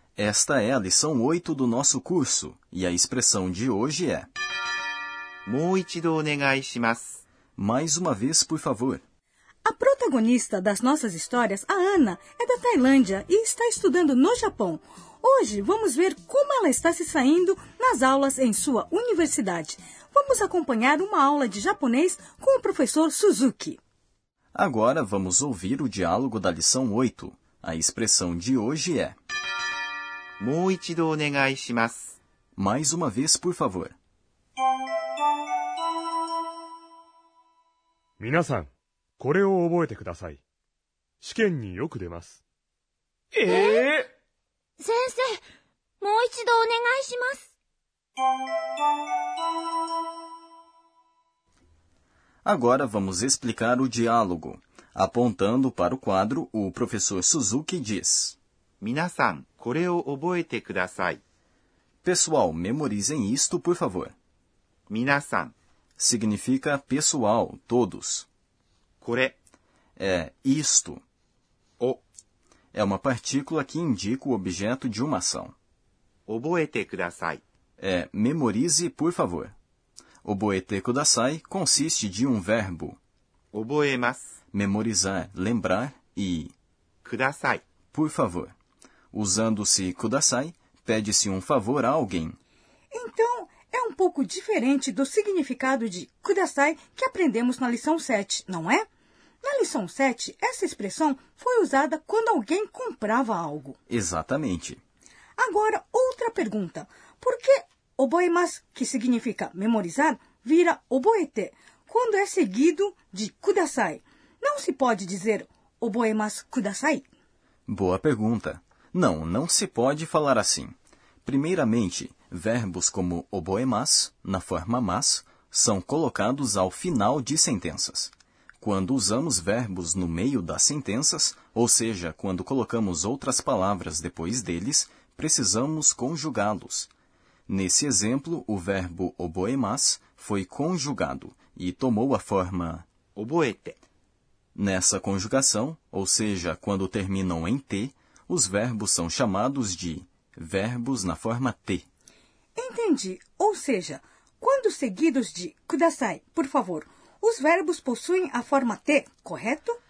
Esta é a lição 8 do nosso curso e a expressão de hoje é もう一度お願いします。 mais uma vez, por favor. A protagonista das nossas histórias, a Ana, é da Tailândia e está estudando no Japão. Hoje vamos ver como ela está se saindo nas aulas em sua universidade. Vamos acompanhar uma aula de japonês com o professor Suzuki. Agora vamos ouvir o diálogo da lição 8. A expressão de hoje é もう一度お願いします。 mais uma vez, por favor. 皆さん、これを覚えてください。試験によく出ます。先生、もう一度お願いします。 Agora vamos explicar o diálogo. Apontando para o quadro, o professor Suzuki diz: 皆さん、これを覚えてください。 Pessoal, memorizem isto, por favor. 皆さん、 Significa pessoal, todos. これ É isto. を É uma partícula que indica o objeto de uma ação. 覚えてください。 É memorize, por favor. O boete kudasai consiste de um verbo 覚えます。 memorizar, lembrar e ください。 por favor. Usando-se kudasai, pede-se um favor a alguém. Então, é um pouco diferente do significado de kudasai que aprendemos na lição 7, não é? Na lição 7, essa expressão foi usada quando alguém comprava algo. Exatamente. Agora, outra pergunta. Por que oboemas, que significa memorizar, vira oboete quando é seguido de kudasai? Não se pode dizer oboemas kudasai? Boa pergunta. Não, não se pode falar assim. Primeiramente, verbos como oboemas, na forma mas, são colocados ao final de sentenças. Quando usamos verbos no meio das sentenças, ou seja, quando colocamos outras palavras depois deles, precisamos conjugá-los. Nesse exemplo, o verbo oboemas foi conjugado e tomou a forma 覚えて、 Nessa conjugação, ou seja, quando terminam em T, os verbos são chamados de verbos na forma T. Entendi. Ou seja, quando seguidos de kudasai, por favor, os verbos possuem a forma T, correto?